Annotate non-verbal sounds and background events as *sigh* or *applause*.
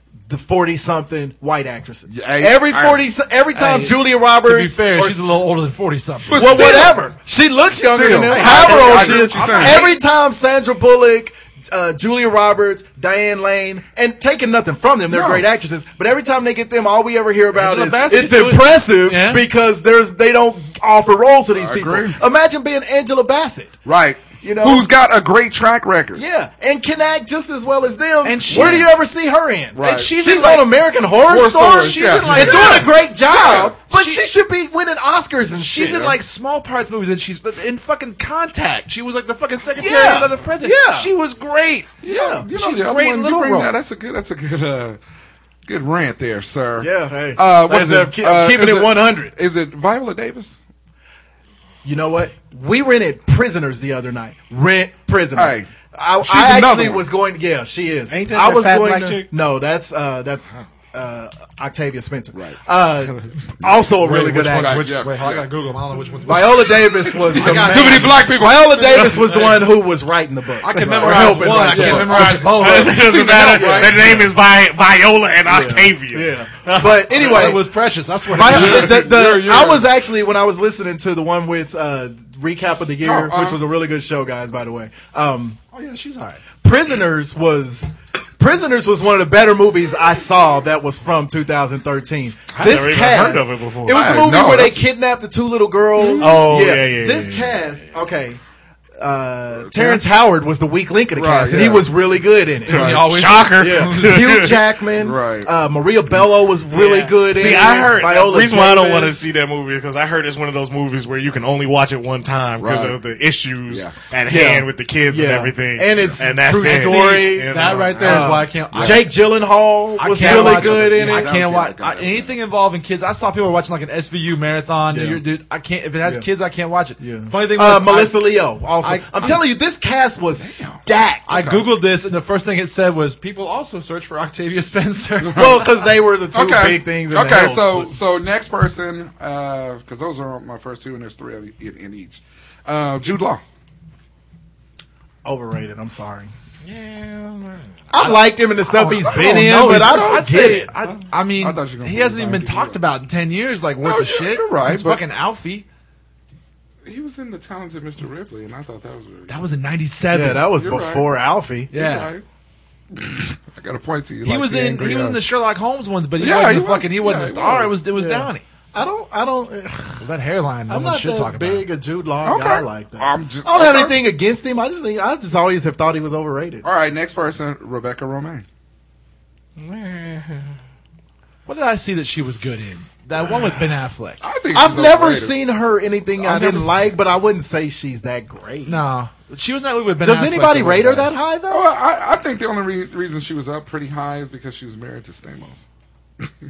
the forty something white actresses. Yeah, hey, every I- forty, so- every time Hey, Julia To be Roberts fair, or she's a little older than 40 something. But well, still- whatever. She looks younger Still. than Hey, them. I However agree- old I she agree is. with what you're saying. Every time Sandra Bullock, uh, Julia Roberts, Diane Lane, and taking nothing from them, they're No. great actresses. But every time they get them, all we ever hear about Angela is Bassett it's do it. impressive Yeah. because there's they don't offer roles to these I people. agree. Imagine being Angela Bassett. Right. You know- who's got a great track record? Yeah, and can act just as well as them. And she- Where do you ever see her in? Right. And she's, she's in, like- on American Horror, Horror Story. Stories, yeah. in, like- and doing a great job, Yeah. but she, should be winning Oscars and shit. She's in like small parts movies, and she's in fucking Contact. She was like the fucking secretary Yeah. of the president. Yeah. She was great. yeah, You know, She's the other great one, you little bring role. that- that's a good. That's a good. Uh, good rant there, sir. Yeah, hey. Uh, what Like I is said, it? I'm keep- Uh, keeping is it 100. Is it Viola Davis? You know what? We rented Prisoners the other night. Rent Prisoners. Hey, I, she's I another actually one. was going. Yeah, she is. Ain't that I the was fat going. black to, chick? No, that's uh, that's uh, Octavia Spencer. Right. Uh, also a really good actress. Yeah, Wait, hold on, I gotta Google. 'em. I don't know which one. Viola Davis was the Too man. many black people. Viola Davis was the one who was writing the book. I can Or memorize helping one. write I the can't book. memorize both. It *laughs* doesn't matter. right? Their name is Vi- Viola and Octavia. Yeah. But anyway, It was precious. I swear. to God. My, *laughs* the, the- You're- you're- I was actually when I was listening to the one with uh, recap of the year, Oh, uh-huh. which was a really good show, guys. By the way, um, Oh yeah, she's alright. Prisoners was Prisoners was one of the better movies I saw that was from 2013. I've this never even cast, heard of it before. was the I movie know, where they that's- kidnapped the two little girls. Oh, yeah, yeah, This yeah, yeah. cast, okay. Uh, Terrence Howard was the weak link of the Right, cast, yeah. and he was really good in it. They always- Shocker. *laughs* Yeah. Hugh Jackman, Right. uh, Maria Bello was really Yeah. good. See, in I it. heard Viola the reason why I don't Davis. want to see that movie because I heard it's one of those movies where you can only watch it one time because Right. of the issues Yeah. at Yeah. hand with the kids and Yeah. everything, And it's that's true it. uh, story. You That know? right there is why I can't. I, Uh, Jake Gyllenhaal I was can't really watch good it. in I it. can't watch I, Yeah. anything involving kids. I saw people watching like an SVU marathon. Yeah. You're- Dude, I can't. If it has Yeah. kids, I can't watch it. Yeah. Funny thing uh, was, I- Melissa Leo. Also, I, I- am telling you, this cast was stacked. I googled this, and the first thing it said was, "People also search for Octavia *laughs* Spencer." well, because they were the two Okay. big things. In okay. the hill. so so next person, because those are my first two, and there's three of you in, in each. Uh, Jude Law. overrated. I'm sorry. I liked him in the stuff he's been in, No, but I he's- don't I'd get say- it. I, I mean, I thought you were gonna he put hasn't it even back. been talked about in ten years, like worth No, of you're- shit. you're right, Since but- fucking Alfie. He was in the talented Mr. Ripley, and I thought that was really. That was in '97. Yeah, that was You're before right. Alfie. You're Yeah. right. I got a point to you. He like was the in. angry He was in uh, eye. the Sherlock Holmes ones, but he Yeah, wasn't he a fucking. He was. wasn't Yeah, a he star. It was. was. It was Yeah. Downey. I don't. I don't. That hairline. No I'm one not should that talk about. big it. a Jude Law guy like that. I'm just, I don't have okay. anything against him. I just think I just always have thought he was overrated. All right, next person, Rebecca Romaine. What did I see that she was good in? That one with Ben Affleck. I think I've she's never overrated. seen her anything I I've never didn't seen- like, but I wouldn't say she's that great. No, she was not with Ben. Does Affleck anybody in rate her that high though? Oh, I, I think the only re- reason she was up pretty high is because she was married to Stamos.